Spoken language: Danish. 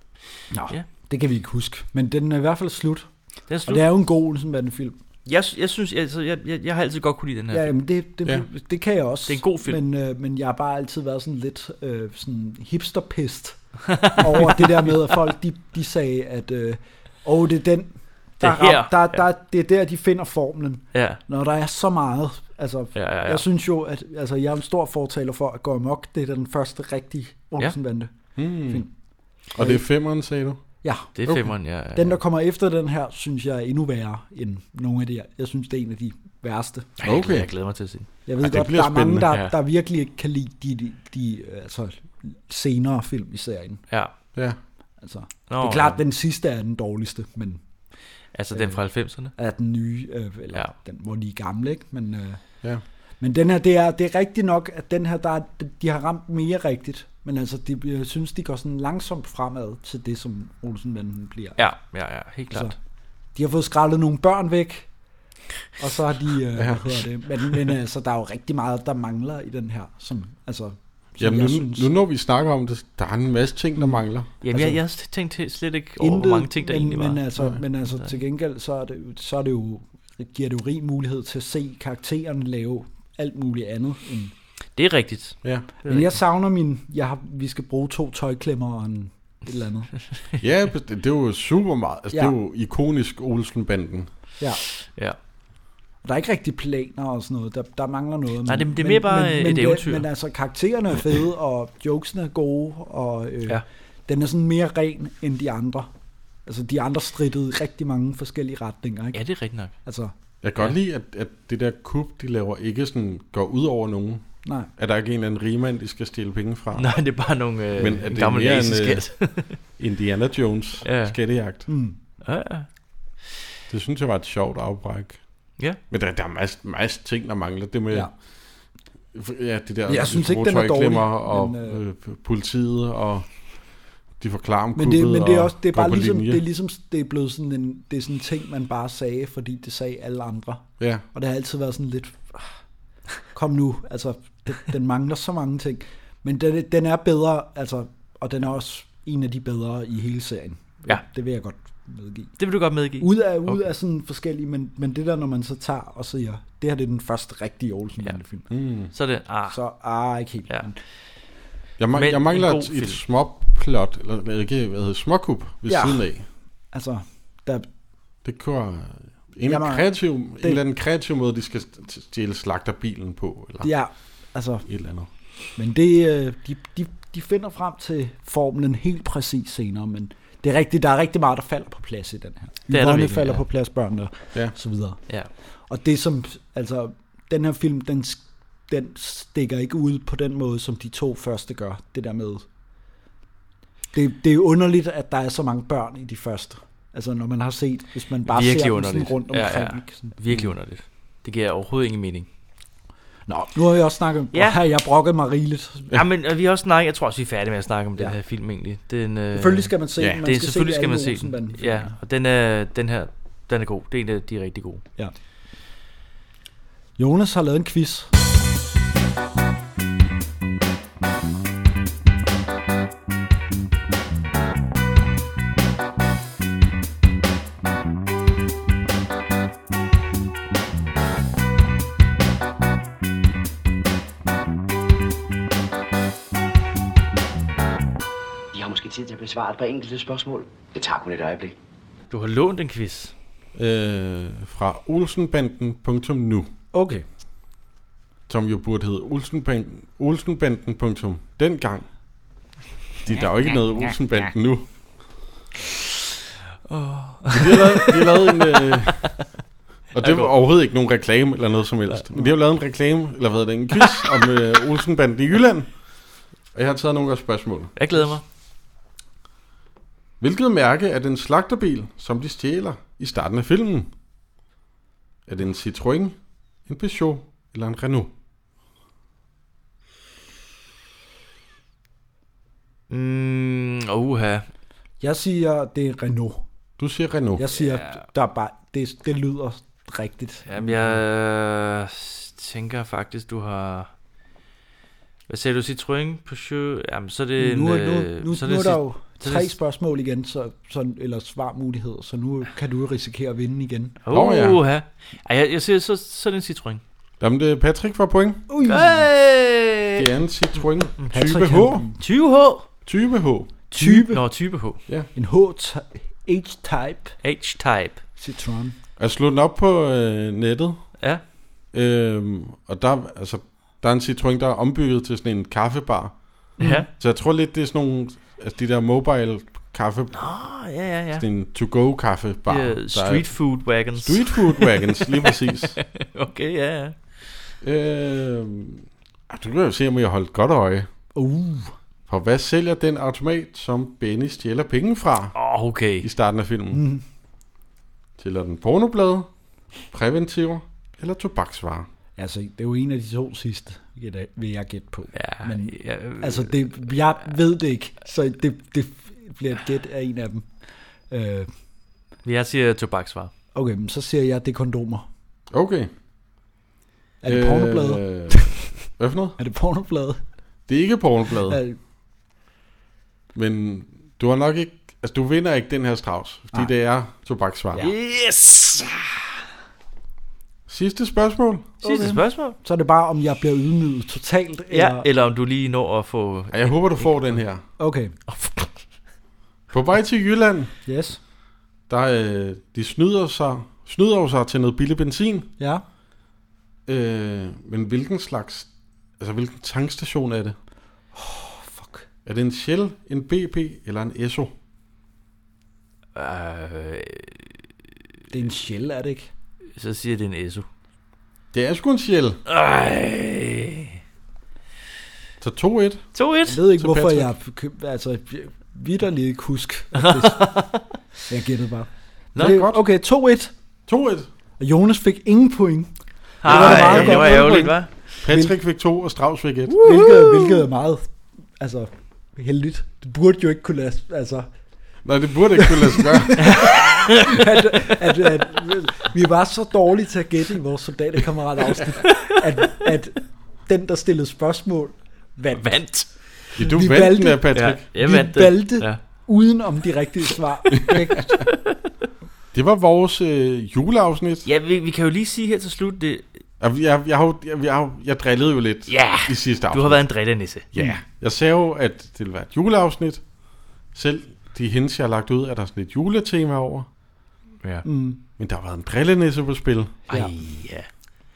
Nå, Ja. ja. det kan vi ikke huske. Men den er i hvert fald slut. Den er Og slut. det er jo en god Olsenbanden-film. Jeg, jeg synes, altså, jeg, jeg, jeg har altid godt kunne lide den her Ja, film. jamen det, det, Ja. ja. det kan jeg også. Det er en god film. Men, øh, men jeg har bare altid været sådan lidt øh, sådan hipsterpist over det der med, at folk de, de sagde, at øh, åh, det er den, der, Det er her." ram- der, der, det er der, de finder formlen. Ja. Når der er så meget. Altså, Ja, ja, ja. Jeg synes jo, at altså, jeg er en stor fortaler for at gå amok. Det er den første rigtige Olsenbande Ja. hmm. Hmm. film. Og det er femmeren, sagde du? Ja. Det er femmeren, ja, ja, ja. Den, der kommer efter den her, synes jeg er endnu værre end nogle af de her. Jeg synes, det er en af de værste. Ej, jeg, glæder, jeg glæder mig til at se. den. Jeg ved Ej, ja, det godt, der bliver er mange, spændende. der, Ja. ja. der virkelig ikke kan lide de, de, de øh, altså, senere film i serien. Ja. Ja. Altså, Nå, Nå, det er klart, ja. ja. den sidste er den dårligste, men... Altså Øh. den fra 90'erne? Er den nye, øh, eller Ja. ja. den, hvor de er gamle, ikke? Men, øh, Ja. men den her, det er, det er rigtigt nok, at den her, der er, de har ramt mere rigtigt. Men altså, de, jeg synes, de går sådan langsomt fremad til det, som Olsenbanden bliver. Ja, ja, ja, helt klart. Altså, de har fået skrællet nogle børn væk, og så har de, øh, hvad hedder det, men, men altså, der er jo rigtig meget, der mangler i den her, som, altså, som Jamen, nu, jeg synes, Mm. nu når vi snakker om det, der er en masse ting, der mangler. Jamen, jeg, jeg har tænkt helt- slet ikke over, hvor mange ting, der men, egentlig var. Men altså, men altså til gengæld, så, er det, jo- så er det jo, giver det jo rig mulighed til at se karakteren lave alt muligt andet. End, Det er rigtigt. Ja. men jeg savner min, jeg har, vi skal bruge to tøjklemmer og en, et eller andet. Ja, best- det er jo super meget. Altså, Ja. Det er jo ikonisk Olsen-banden. Ja. ja. Og der er ikke rigtig planer og sådan noget. Der, der mangler noget. Nej, men- det- det er men- mere bare et men, men, eventyr. Men altså, karaktererne er fede, og jokesene er gode, og øh, Ja. ja. den er sådan mere ren end de andre. Altså, de andre strittede i rigtig mange forskellige retninger, ikke? Ja, det er rigtigt nok. Altså, Jeg kan godt lide, at, at det der kub, de laver, ikke sådan går ud over nogen. Nej. At der ikke er en eller anden rigmand, de skal stjæle penge fra. Nej, det er bare nogle, øh, Men at en det er gammel mere en næseskat. øh, Indiana Jones Ja. ja. skattejagt. Mm. Ja, ja. Det synes jeg var et sjovt afbræk. Ja. Men der, der er masser masse ting, der mangler. Det med, Ja. ja. Ja, det der Jeg synes ikke, den er dårlig, motorreklemmer og men, øh, politiet, og de forklarer om Men det, kuppet men det er og også, det er bare går på ligesom, linje. det er ligesom, det er blevet sådan en, det er sådan en ting, man bare sagde, fordi det sagde alle andre. Ja. Og det har altid været sådan lidt, "Ah, kom nu, altså, det, den mangler så mange ting. Men den, den er bedre, altså, og den er også en af de bedre i hele serien. Ja. Det vil jeg godt medgive. Det vil du godt medgive? Ud af, ud af sådan forskellige, men, men det der, når man så tager og siger, det her det er den første rigtige Olsen-film. Ja. Mm. Så er det, ah. Så, ah, ikke helt. Ja. Jeg, man, Men jeg mangler en god et, film. et småplot, eller hvad- ikke, hvad hedder det, småkup ved Ja. ja. siden af. Altså, der... Det kører en, Jeg mangler- kreativ, en det- eller anden kreativ måde, de skal stjæle slagterbilen på, eller Ja, altså, et eller andet. Men det, øh, de, de, de finder frem til formlen helt præcis senere, men det er rigtigt, der er rigtig meget, der falder på plads i den her. Det er der Yvonne virkelig, falder ja. på plads, børnene ja. og så videre. Ja. Og det som, altså, den her film, den, s- den stikker ikke ud på den måde, som de to første gør, det der med. Det, det er underligt, at der er så mange børn i de første. Altså, når man har set, hvis man bare ser dem sådan rundt omkring. Ja, ja. ikke? Sådan. Virkelig underligt. Det giver overhovedet ingen mening. Nå, nu har vi også snakket om, Ja. ja. her jeg brokket mig rigeligt. Ja, men øh, vi har også snakket, jeg tror også, vi er færdige med at snakke om ja. den her film egentlig. Den, øh, Selvfølgelig skal man se den. ja. Man det, er- skal se selvfølgelig skal alle man se den. Olsen-banden-film. Ja, og den, er, den her, den er god. Det er en af de rigtig gode. Ja. Jonas har lavet en quiz. I har måske tid til at besvare et par enkelte spørgsmål. Det tager kun et øjeblik. Du har lånt en quiz. Øh, fra olsenbanden.nu. Okay. Som jo burde hedde Olsenbanden, olsenbanden. dengang. De, der er jo ikke noget Olsenbanden nu. Men de har lavet, de har lavet en... Øh, og det var overhovedet ikke nogen reklame eller noget som helst. Men de har jo lavet en reklame, eller hvad hedder det, en quiz om øh, Olsenbanden i Jylland. Og jeg har taget nogle af spørgsmålene. Jeg glæder mig. Hvilket mærke er den slagterbil, som de stjæler i starten af filmen? Er det en Citroën, en Peugeot eller en Renault? Mm, uha. Jeg siger, det er Renault. Du siger Renault. Jeg siger, yeah. der er bare, det, det lyder rigtigt. Jamen, jeg tænker faktisk, du har... Hvad sagde du? Citroën, Peugeot? Jamen, så er det en... nu, er- øh, nu, nu, så nu er det der Ci- jo så er tre det- spørgsmål igen, så, så, eller svarmuligheder, så nu kan du jo risikere at vinde igen. Åh, oh, ja. Ej, jeg, jeg siger, så, så er det en Citroën. Jamen, det er Patrick for point. Ui. Hey! Det er en Citroën type Mm, Patrick, H. han- 20H. Type H. Type. Nå, type H. Ja. En H-type. H-type. H-type. Citroën. Jeg slog den op på øh, nettet. Ja. Øhm, og der, er- altså, der er en Citroën, der er ombygget til sådan en kaffebar. Mm. Ja. Så jeg tror lidt, det er sådan nogle... Altså, de der mobile kaffe... Nå, ja, ja, ja. Sådan en to-go kaffebar. De, øh, street food wagons. Street food wagons, lige præcis. Okay, ja, ja. Øh, du kan jo se, om jeg har holdt godt øje. Uh. For hvad sælger den automat, som Benny stjæler penge fra? Oh, okay. I starten af filmen. Mhm. Sælger den pornoblade, præventiver eller tobaksvarer? Altså, det er jo en af de to sidste, gætter jeg- vil jeg gætte på. Ja, Men, ja, altså, det, jeg ved det ikke, så det, det bliver et gæt af en af dem. Øh, Jeg siger tobaksvarer. okay, men så siger jeg, det er kondomer. Okay. Er det pornoblade? Øh, hvad for noget? Er det pornoblade? Det er ikke pornoblade, Er, men du har nok ikke... Altså, du vinder ikke den her straus, fordi Nej. det er tobaksvarer. Ja. Yes! Sidste spørgsmål. Sidste okay. spørgsmål. Så er det bare, om jeg bliver ydmyget totalt? Ja, eller om du lige når at få... Ja, Jeg håber, du får den her. Okay. På vej til Jylland, Yes. der øh, de snyder sig, snyder jo sig til noget billig benzin. Ja. Øh, men hvilken slags, altså hvilken tankstation er det? Oh, fuck. Er det en Shell, en BP eller en Esso? Øh, Det er en sjæl, er det ikke? så siger det en Esso. Det er sgu en Shell. Ej. Så 2-1. 2-1. Jeg ved ikke, Så hvorfor Patrick. jeg køb- altså, vidderlig ikke husk. at det- Jeg gættede bare. Nå, Men det, godt. Okay, 2-1. 2-1. Og Jonas fik ingen point. Ej, meget det var godt. ærgerligt, hva'? Patrick fik to, og Strauss fik et. Hvilket, hvilket er meget altså, heldigt. Det burde jo ikke kunne lade... Altså. Nej, det burde ikke kunne lade sig gøre. at, at, at, vi var så dårlige til at gætte i vores soldaterkammerat afsnit, at, at den, der stillede spørgsmål, vandt. Vandt. Ja, du vandt den her, Patrick. Ja, Ja, jeg jeg vi vandt valgte den. ja. Ja. uden om de rigtige svar. Ikke? Det var vores øh, juleafsnit. Ja, vi, vi kan jo lige sige her til slut, det... Jeg, jeg, jeg, har jo- jeg, jeg, har- jeg drillede jo lidt Ja, i sidste du afsnit. har været en drillenisse. Ja, Mm. jeg sagde jo, at det ville være et juleafsnit. Selv de hints, jeg har lagt ud, er der sådan et juletema over. Ja. Mm. Men der har været en drillenisse på spil. Ej, ja.